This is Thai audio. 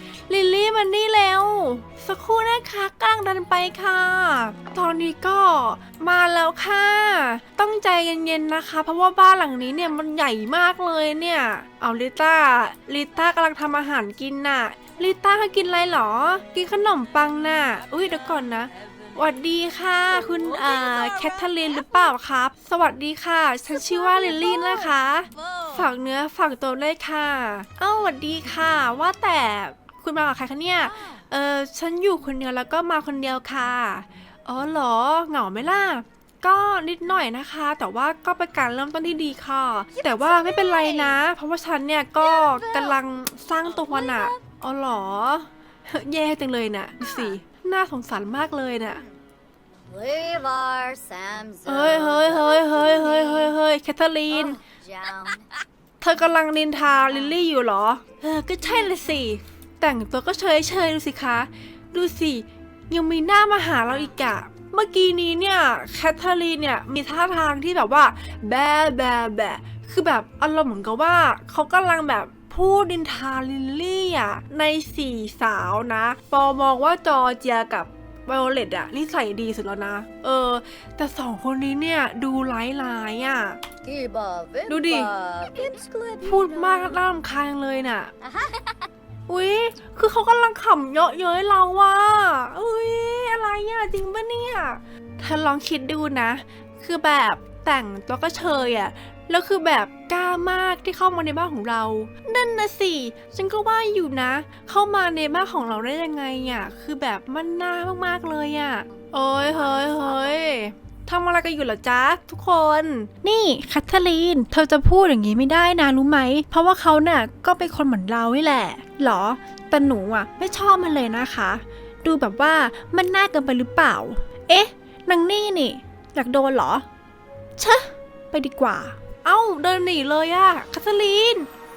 ลิลลี่มันนี่เร็ว สักครู่นะคะกำลังดันไปค่ะ ตอนนี้ก็มาแล้วค่ะ ต้องใจเย็นๆนะคะ เพราะว่าบ้านหลังนี้เนี่ยมันใหญ่มากเลยเนี่ย เอาลิต้า ลิต้ากำลังทำอาหารกินน่ะลิต้าเธอกินอะไรหรอ กินขนมปังน่ะ อุ้ยเดี๋ยวก่อนนะ สวัสดีค่ะ คุณอ่าแคทเธอรีนหรือเปล่าครับ สวัสดีค่ะ ฉันชื่อว่าลิลลี่นะคะ ฝากเนื้อฝากตัวด้วยค่ะ เอ้าสวัสดีค่ะ ว่าแต่คุณมากับใครคะเนี่ย เออฉันอยู่คนเดียวแล้วก็มาคนเดียวค่ะ อ๋อเหรอเหงาไหมล่ะ ก็นิดหน่อยนะคะ แต่ว่าก็เป็นการเริ่มต้นที่ดีค่ะ แต่ว่าไม่เป็นไรนะ เพราะว่าฉันเนี่ยก็กำลังสร้างตัวน่ะ อ๋อเหรอ แย่จังเลยน่ะดูสิ น่าสงสารมากเลยน่ะ Levar Samson. เฮ้ยเฮ้ยเฮ้ยเฮ้ยเฮ้ยเฮ้ยเฮ้ยแคทเธอรีน Down. เธอกำลังนินทาลิลลี่อยู่เหรอ เออ ก็ใช่เลยสิ แต่งตัวก็เฉยเฉยๆดูสิคะ ดูสิ ยังมีหน้ามาหาเราอีกอะเมื่อกี้นี้เนี่ยแคทเธอรีนเนี่ยมีท่าทางที่แบบว่า แบะแบะแบะคือแบบอารมณ์เหมือนกับว่าเขากำลังแบบ พูดดินทาลิลลี่อะในสี่สาวนะ ปอมองว่าจอร์เจียกับไวโอเลตอะนิสัยดีสุดแล้วนะ เออ แต่สองคนนี้เนี่ยดูร้ายร้ายๆอะ Iba Du di. vibba. It's glad พูดมากน่ารำคาญเลยน่ะ อุ๊ยคือเขากำลังขำเยอะเย้ยเราว่ะอุ๊ยอะไรอะจริงปะเนี่ยเธอลองคิดดูนะ คือแบบแต่งตัวก็เชยอะ แล้วคือแบบกล้ามากที่เข้ามาในบ้านของเรา นั่นนะสิ ฉันก็ว่าอยู่นะ เข้ามาในบ้านของเราได้ยังไงอะ คือแบบมันน่ามากๆเลยอะ โอ้ยเฮ้ยเฮ้ยทำอะไรกันอยู่เหรอจ๊ะทุกคน นี่แคทเธอรีน เธอจะพูดอย่างนี้ไม่ได้นะรู้ไหม เพราะว่าเขาน่ะก็เป็นคนเหมือนเรานี่แหละ หรอ แต่หนูอะ ไม่ชอบมันเลยนะคะ ดูแบบว่ามันน่าเกินไปหรือเปล่า เอ๊ะนางนี่นี่ อยากโดนเหรอ ชะ ไปดีกว่า เอ้าเดินหนีเลยอะแคทเธอรีน